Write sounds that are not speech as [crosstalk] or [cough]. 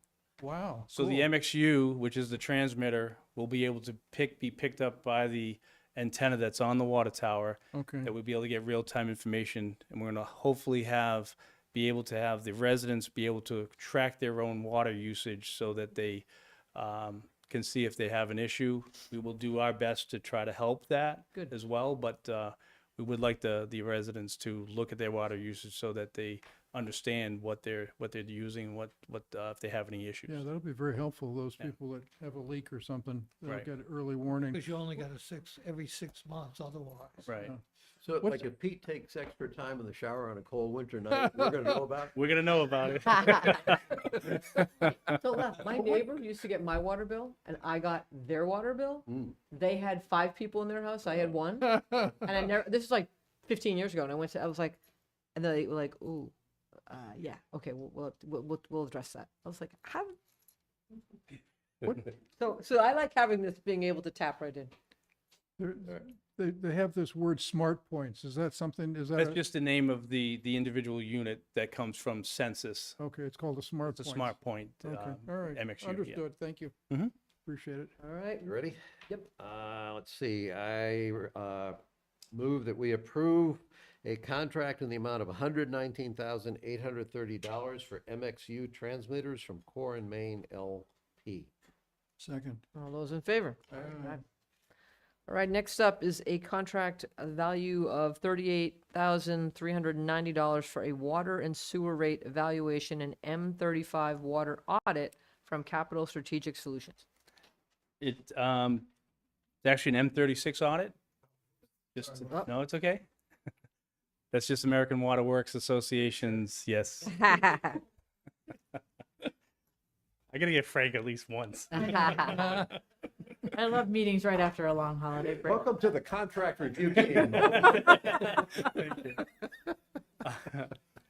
Wow. So the cool. MXU, which is the transmitter, will be able to pick, be picked up by the antenna that's on the water tower Okay, that we'll be able to get real-time information and we're going to hopefully have be able to have the residents be able to track their own water usage so that they um, can see if they have an issue we will do our best to try to help that Good. as well but uh, we would like the the residents to look at their water usage so that they understand what they're what they're using what what uh, if they have any issues yeah, that'll be very helpful, those Yeah. people that have a leak or something, they'll Right. get early warning. Because you only got a six, every six months otherwise. right Yeah. So What's- like if Pete takes extra time in the shower on a cold winter night, we're [laughs] gonna know about it? we're going to know about [laughs] it So left, my neighbor used to get my water bill and I got their water bill. Mm. They had five people in their house. I had one. And I never, this is like 15 years ago. And I went to, I was like, and they were like, ooh, uh, yeah, okay, we'll, we'll, we'll, we'll- we'll address that. I was like, how? what?" So, so I like having this, being able to tap right in. They're- Right. They, they have this word smart points, is that something, is that, that's a- just the name of the the individual unit that comes from census okay, it's called a smart It's a point? smart point. Okay, um, all right, MXU, yeah. understood, thank you. Mhm. Appreciate it. All right. You ready? Yep. Uh, let's see, I, uh, move that we approve a contract in the amount of hundred nineteen thousand eight hundred thirty dollars for MXU transmitters from Core and Main LP. Second. All those in favor? Aye. All right, next up is a contract value of thirty-eight thousand three hundred and ninety dollars for a water and sewer rate evaluation and M thirty-five water audit from Capital Strategic Solutions. It, um, it's actually an M36 audit. Just, Oh. no, it's okay. [laughs] That's just American Water Works Association's, yes. [laughs] I gotta get Frank at least once. I love meetings right after a long holiday break. Welcome to the contract review team.